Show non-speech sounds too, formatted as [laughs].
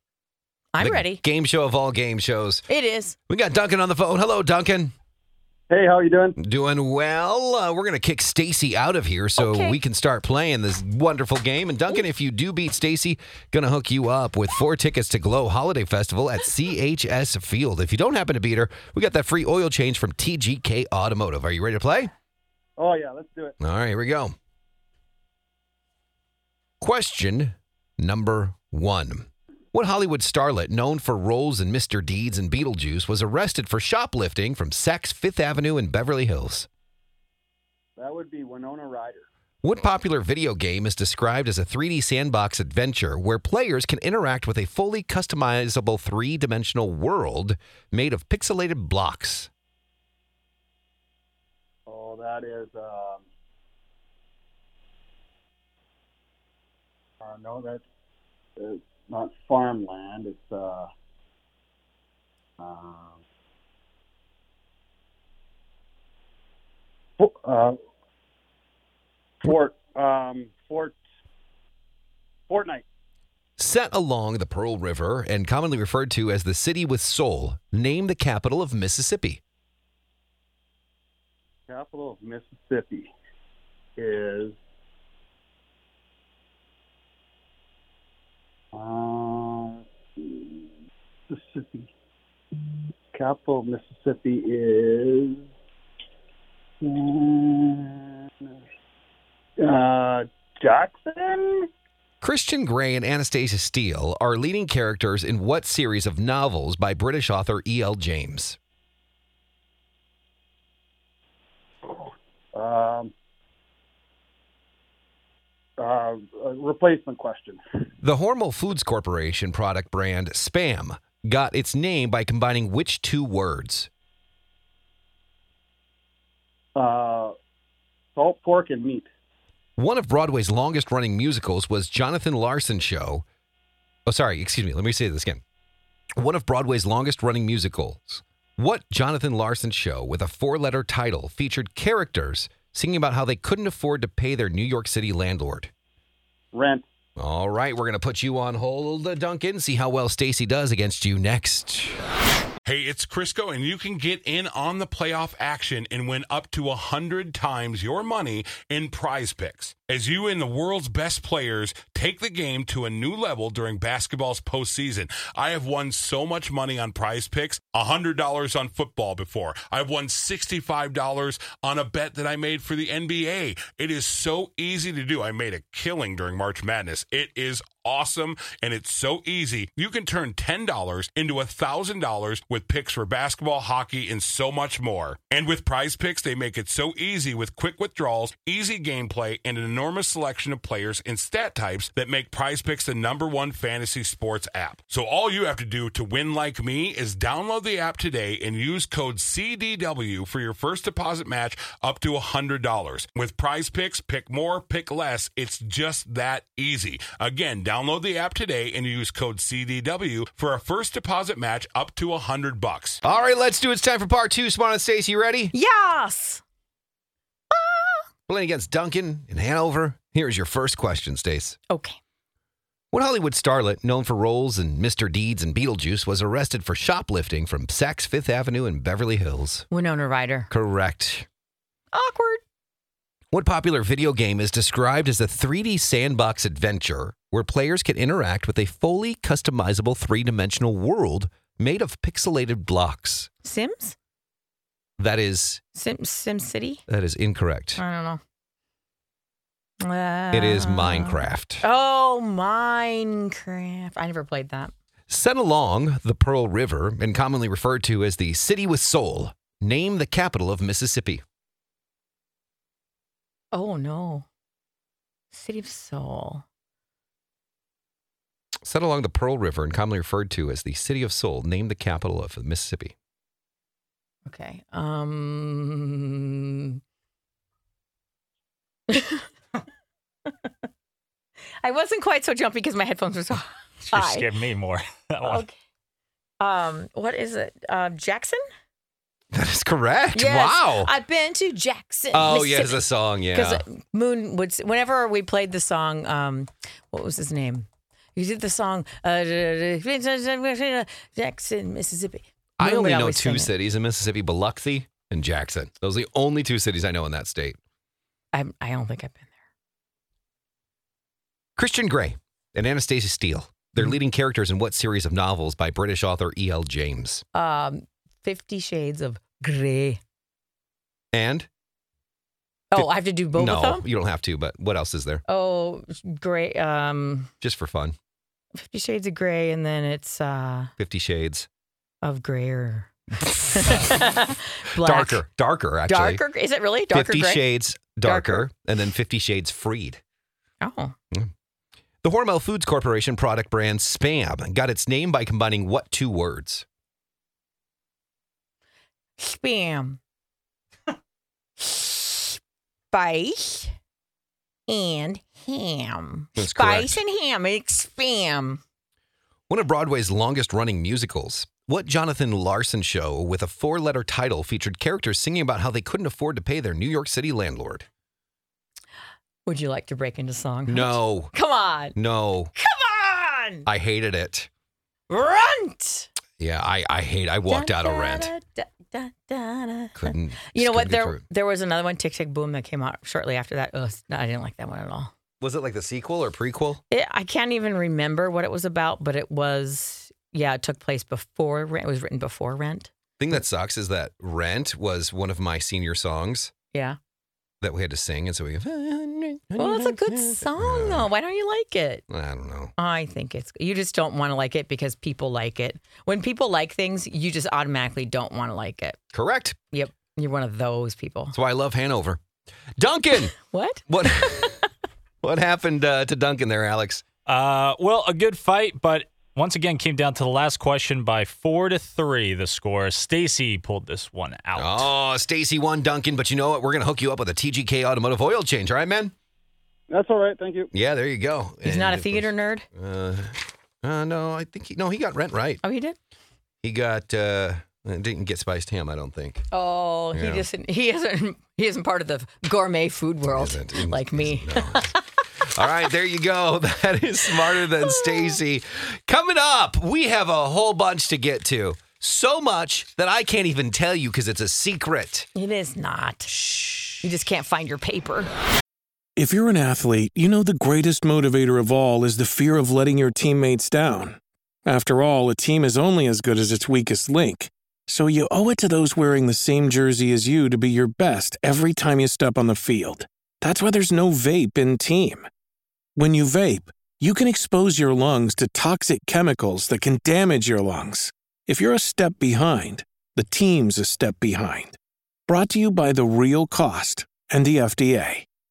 I'm the ready. Game show of all game shows. It is. We got Duncan on the phone. Hello, Duncan. Hey, how you doing? Doing well. Uh, we're gonna kick Stacy out of here so Okay. we can start playing this wonderful game. And Duncan, if you do beat Stacy, gonna hook you up with four tickets to Glow Holiday Festival at CHS Field. If you don't happen to beat her, we got that free oil change from TGK Automotive. Are you ready to play? Oh yeah, let's do it. All right, here we go. Question number one. What Hollywood starlet known for roles in Mr. Deeds and Beetlejuice was arrested for shoplifting from Saks Fifth Avenue in Beverly Hills? That would be Winona Ryder. What popular video game is described as a 3D sandbox adventure where players can interact with a fully customizable three dimensional world made of pixelated blocks? Oh, that is. Um, uh, no, that's uh, not farmland. It's. Uh, um, fo- uh, Fort. Um, Fort. Fortnite. Set along the Pearl River and commonly referred to as the City with Soul, named the capital of Mississippi. capital of Mississippi is um, Mississippi. Capital of Mississippi is uh, Jackson. Christian Grey and Anastasia Steele are leading characters in what series of novels by British author E.L. James? Um, uh, a replacement question. The Hormel Foods Corporation product brand Spam got its name by combining which two words? Uh, salt, pork, and meat. One of Broadway's longest running musicals was Jonathan Larson's show. Oh, sorry, excuse me. Let me say this again. One of Broadway's longest running musicals. What Jonathan Larson show with a four letter title featured characters singing about how they couldn't afford to pay their New York City landlord? Rent. All right, we're going to put you on hold, Duncan, see how well Stacy does against you next. Hey, it's Crisco, and you can get in on the playoff action and win up to 100 times your money in prize picks. As you and the world's best players take the game to a new level during basketball's postseason, I have won so much money on prize picks $100 on football before. I've won $65 on a bet that I made for the NBA. It is so easy to do. I made a killing during March Madness. It is awesome and it's so easy. You can turn $10 into $1,000 with picks for basketball, hockey, and so much more. And with prize picks, they make it so easy with quick withdrawals, easy gameplay, and an enormous selection of players and stat types that make prize picks the number one fantasy sports app. So all you have to do to win like me is download the app today and use code CDW for your first deposit match up to $100. With prize picks, pick more, pick less. It's just that easy. Again, download the app today and use code CDW for a first deposit match up to 100 bucks. All right, let's do it. It's time for part two. Spawn and Stacy, you ready? Yes. Playing against Duncan in Hanover. Here's your first question, Stace. Okay. What Hollywood starlet known for roles in Mr. Deeds and Beetlejuice was arrested for shoplifting from Saks Fifth Avenue in Beverly Hills? Winona Ryder. Correct. Awkward. What popular video game is described as a 3D sandbox adventure where players can interact with a fully customizable three dimensional world made of pixelated blocks? Sims? That is Sim Sim City? that is incorrect. I don't know. Uh, It is Minecraft. Oh, Minecraft. I never played that. Set along the Pearl River and commonly referred to as the City with Soul, named the capital of Mississippi. Oh no. City of Soul. Set along the Pearl River and commonly referred to as the City of Soul, named the capital of Mississippi. Okay. Um [laughs] I wasn't quite so jumpy because my headphones were so You high. Oh, scared me more. That one. Okay. Um, what is it? Uh, Um, Jackson? That is correct. Yes, Wow. I've been to Jackson. oh, yeah, it's Mississippi. a song. Because Yeah. Moon would, s- whenever we played the song, um, what was his name? You did the song uh, Jackson, Mississippi. I Moon would only know always sing two it. cities in Mississippi Biloxi and Jackson. Those are the only two cities I know in that state. I, I don't think I've been there. Christian Grey and Anastasia Steele. They're Hmm. leading characters in what series of novels by British author E.L. James? Um, Fifty Shades of Grey. And Oh, I have to do both no, of them. you don't have to, but what else is there? Oh, Grey. Um, Just for fun. Fifty Shades of Grey, and then it's uh, Fifty Shades. [laughs] of grayer, [laughs] Black. Darker. Darker, actually. darker. Is it really darker? Fifty gray? Shades darker, Darker. and then Fifty Shades Freed. Oh, The Hormel Foods Corporation product brand Spam got its name by combining what two words? spam, spice, and ham. That's spice and ham. It's spam. One of Broadway's longest running musicals. What Jonathan Larson show with a four letter title featured characters singing about how they couldn't afford to pay their New York City landlord? Would you like to break into song? huh? No, Come on. no. Come on. I hated it. Runt. Yeah, I, I hate I walked out of rent. Couldn't rent. You just know couldn't what? get There, through. there was another one, Tick Tick Boom, that came out shortly after that. Ugh, no, I didn't like that one at all. was it like the sequel or prequel? It, I can't even remember what it was about, but it was yeah, it took place before Rent. It was written before Rent. thing that sucks is that Rent was one of my senior songs Yeah. that we had to sing, and so we. Well, it's a good song Yeah. though. Why don't you like it? I don't know. I think it's you just don't want to like it because people like it. When people like things, you just automatically don't want to like it. Correct. Yep, you're one of those people. That's why I love Hanover. Duncan, What? [laughs] what what happened uh, to Duncan there, Alex? Uh, well, a good fight, but once again came down to the last question by four to three. The score. Stacy pulled this one out. Oh, Stacy won Duncan, but you know what? We're gonna hook you up with a TGK automotive oil change. All right, man. That's all right. Thank you. Yeah, there you go. He's And not a it was- theater nerd. Uh, uh, no, I think he, no, he got Rent right. Oh, he did. He got uh, didn't get Spiced Ham, I don't think. Oh, Yeah. he doesn't. He isn't. He isn't part of the gourmet food world Isn't- isn't- like me. isn't- no. All right, there you go. [laughs] That is smarter than Stacy. Coming up, we have a whole bunch to get to. So much that I can't even tell you because it's a secret. It is not. You just can't find your paper. If you're an athlete, you know the greatest motivator of all is the fear of letting your teammates down. After all, a team is only as good as its weakest link. So you owe it to those wearing the same jersey as you to be your best every time you step on the field. That's why there's no vape in team. When you vape, you can expose your lungs to toxic chemicals that can damage your lungs. If you're a step behind, the team's a step behind. Brought to you by The Real Cost and the FDA.